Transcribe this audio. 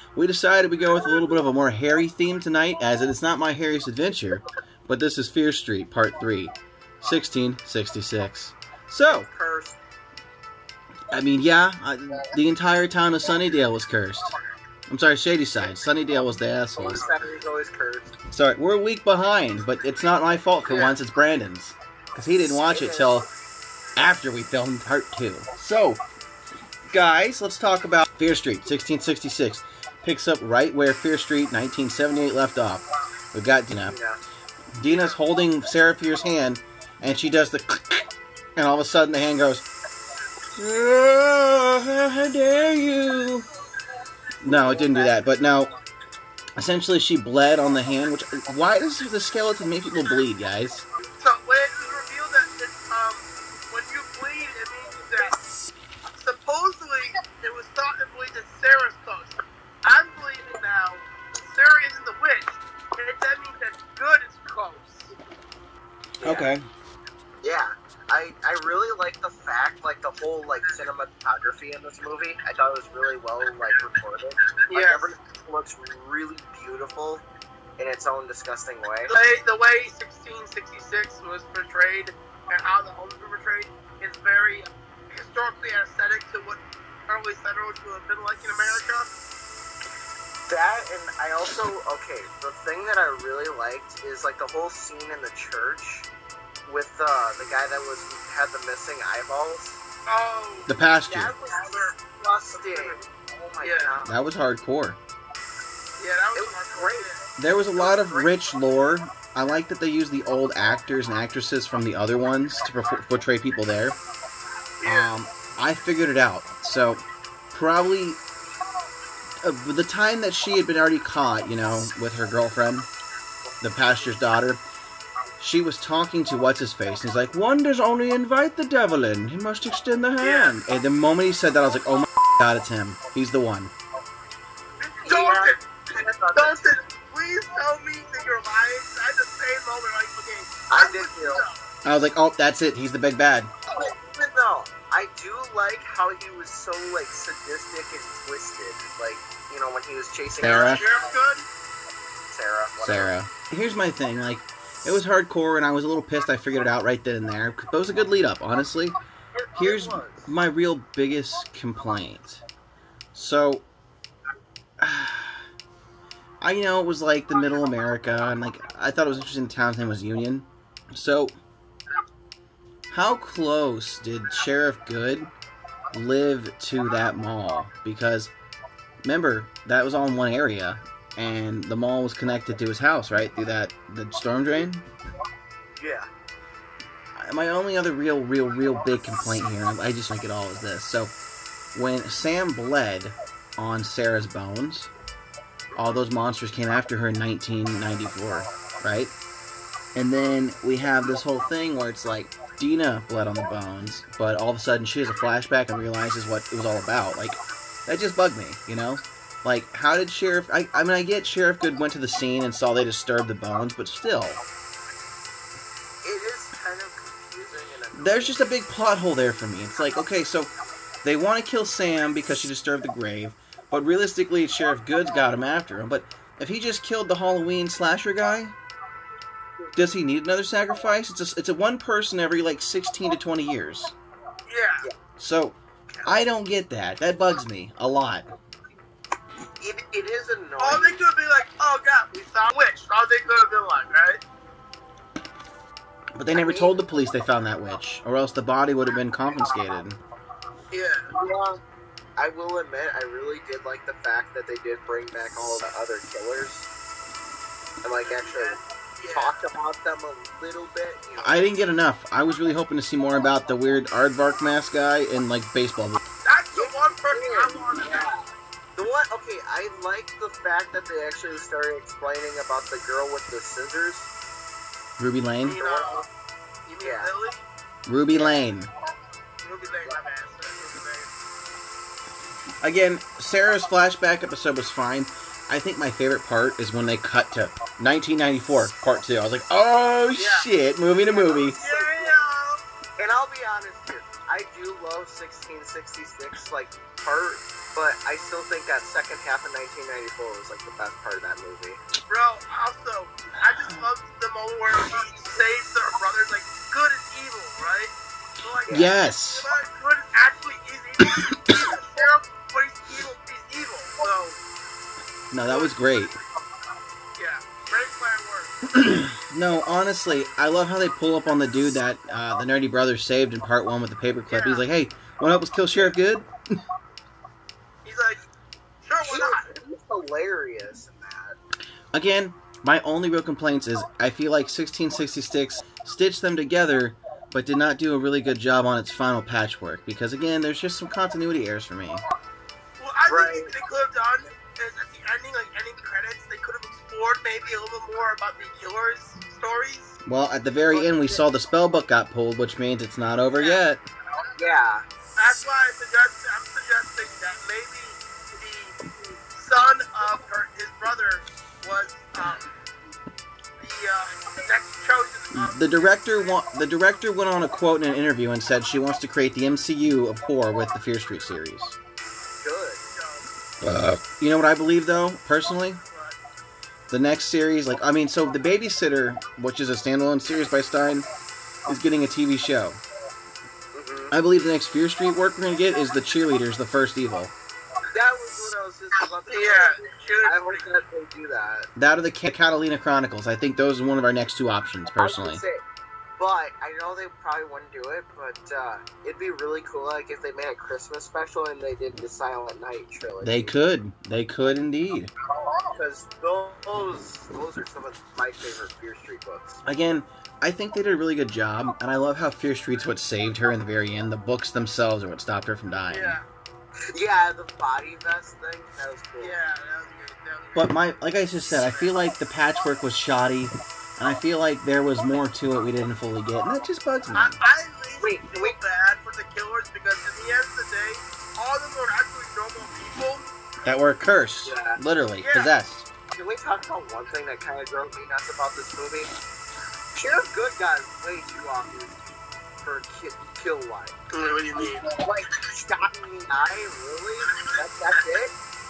We decided we go with a little bit of a more hairy theme tonight, as it is not my hairiest adventure, but this is Fear Street Part 3, 1666. So, Cursed. I mean, yeah, I, the entire town of Sunnyvale was cursed. I'm sorry, Shadyside. Sunnyvale was the assholes. Saturday's always cursed. Sorry, we're a week behind, but it's not my fault for once, it's Brandon's. Because he didn't watch it till after we filmed part two. So, guys, let's talk about Fear Street, 1666. Picks up right where Fear Street, 1978 left off. We've got Dina. Yeah. Dina's holding Sarah Fier's hand, and she does the and all of a sudden the hand goes, "Oh, how dare you? No, it didn't do that, but now, essentially she bled on the hand, which, why does the skeleton make people bleed, guys? So in its own disgusting way. The way, the way 1666 was portrayed and how the homes were portrayed is very historically aesthetic to what early settlers would have been like in America. That and I also okay. The thing that I really liked is like the whole scene in the church with uh, the guy that was had the missing eyeballs. Oh, The pastor. That was disgusting. Oh my Yeah. god. That was hardcore. yeah, that was, It was hardcore great. There was a lot of rich lore. I like that they used the old actors and actresses from the other ones to portray people there. Um, I figured it out. So, probably uh, the time that she had been already caught, you know, with her girlfriend, the pastor's daughter, she was talking to what's his face, and he's like, "One does only invite the devil in. He must extend the hand." And the moment he said that, I was like, "Oh my god, it's him. He's the one." Moment like, okay, I did would too. know. I was like, "Oh, that's it. He's the big bad." Even though I do like how he was so like sadistic and twisted, like you know when he was chasing Sarah. Sarah, whatever. Sarah. Here's my thing, like, it was hardcore, and I was a little pissed. I figured it out right then and there. But it was a good lead up, honestly. Here's my real biggest complaint. So, I you know it was like the middle America, and like I thought it was interesting. The town's name was Union. So, how close did Sheriff Goode live to that mall? Because remember that was all in one area, and the mall was connected to his house, right through that the storm drain. Yeah. my only other real, real, real big complaint here, I just like it all, is this. So, when Sam bled on Sarah's bones, all those monsters came after her in 1994, right? And then we have this whole thing where it's like Dina bled on the bones, but all of a sudden she has a flashback and realizes what it was all about. Like, that just bugged me, you know? Like, how did Sheriff. I, I mean, I get Sheriff Goode went to the scene and saw they disturbed the bones, but still. It is kind of confusing there's just a big plot hole there for me. It's like, okay, so they want to kill Sam because she disturbed the grave, but realistically, Sheriff Goode's got him after him. But if he just killed the Halloween slasher guy, does he need another sacrifice? It's a, it's a one person every like 16 to 20 years. Yeah. So I don't get that. That bugs me a lot. It, it is annoying. All they could be like, oh god, we saw a witch. All they could have been like, right? But they never told the police they found that witch, or else the body would have been confiscated. Yeah. Yeah, I will admit, I really did like the fact that they did bring back all the other killers and like actually Yeah. talked about them a little bit. You know. I didn't get enough. I was really hoping to see more about the weird aardvark mask guy and like baseball. That's the one person I want to. The one, okay, I like the fact that they actually started explaining about the girl with the scissors. Ruby Lane. You know, you mean Yeah. Lily? Ruby Lane. Ruby Lane, Again, Sarah's flashback episode was fine, I think my favorite part is when they cut to 1994, part two. I was like, oh Yeah. shit, movie to movie. And I'll be honest here, I do love 1666 like part, but I still think that second half of 1994 was like the best part of that movie. Bro, also, I just love the moment where he saves their brothers, like, good is evil, right? So, like, Yes. But good actually is evil. No, that was great. yeah, great plan work. No, honestly, I love how they pull up on the dude that uh, the Nerdy Brothers saved in part one with the paperclip. He's like, hey, want to help us kill Sheriff Goode? He's like, sure, why not? He's hilarious in that. Again, my only real complaints is I feel like 1666 stitched them together, but did not do a really good job on its final patchwork. Because again, there's just some continuity errors for me. Well, I Right. think they could have done is at the ending, like ending credits, they could have explored maybe a little bit more about the killers' stories. Well, at the very end, we saw the spell book got pulled, which means it's not over yet. Yeah. That's why I suggest I'm suggesting that maybe the son of her, his brother, was um, the uh, next chosen. The director wa- the director went on a quote in an interview and said she wants to create the MCU of horror with the Fear Street series. Good. You know what I believe though, personally? The next series, like I mean, so the Babysitter, which is a standalone series by Stine, is getting a TV show. I believe the next Fear Street work we're gonna get is the Cheerleaders, the first evil. That was what I was just about to say. yeah, I hope that they do that. That or the Cataluna Chronicles. I think those are one of our next two options, I was personally. gonna say, but I know they probably wouldn't do it. But uh, it'd be really cool, like if they made a Christmas special and they did the Silent Night trilogy. They could, they could indeed. because those those are some of my favorite Fear Street books. Again, I think they did a really good job, and I love how Fear Street's what saved her in the very end. The books themselves are what stopped her from dying. Yeah, Yeah, the body vest thing that was cool. yeah, that was good. That was But my, like I just said, I feel like the patchwork was shoddy, and I feel like there was more to it we didn't fully get, and that just bugs me. I, I at least Wait, feel wait. bad for the killers because in the end of the day, all of them are actually normal people. That were cursed, Yeah. literally Yeah. possessed. Can we talk about one thing that kind of drove me nuts about this movie? Sheriff Goode got way too off his for ki- kill line. What do you mean? Like shot in the eye, really? That, that's it?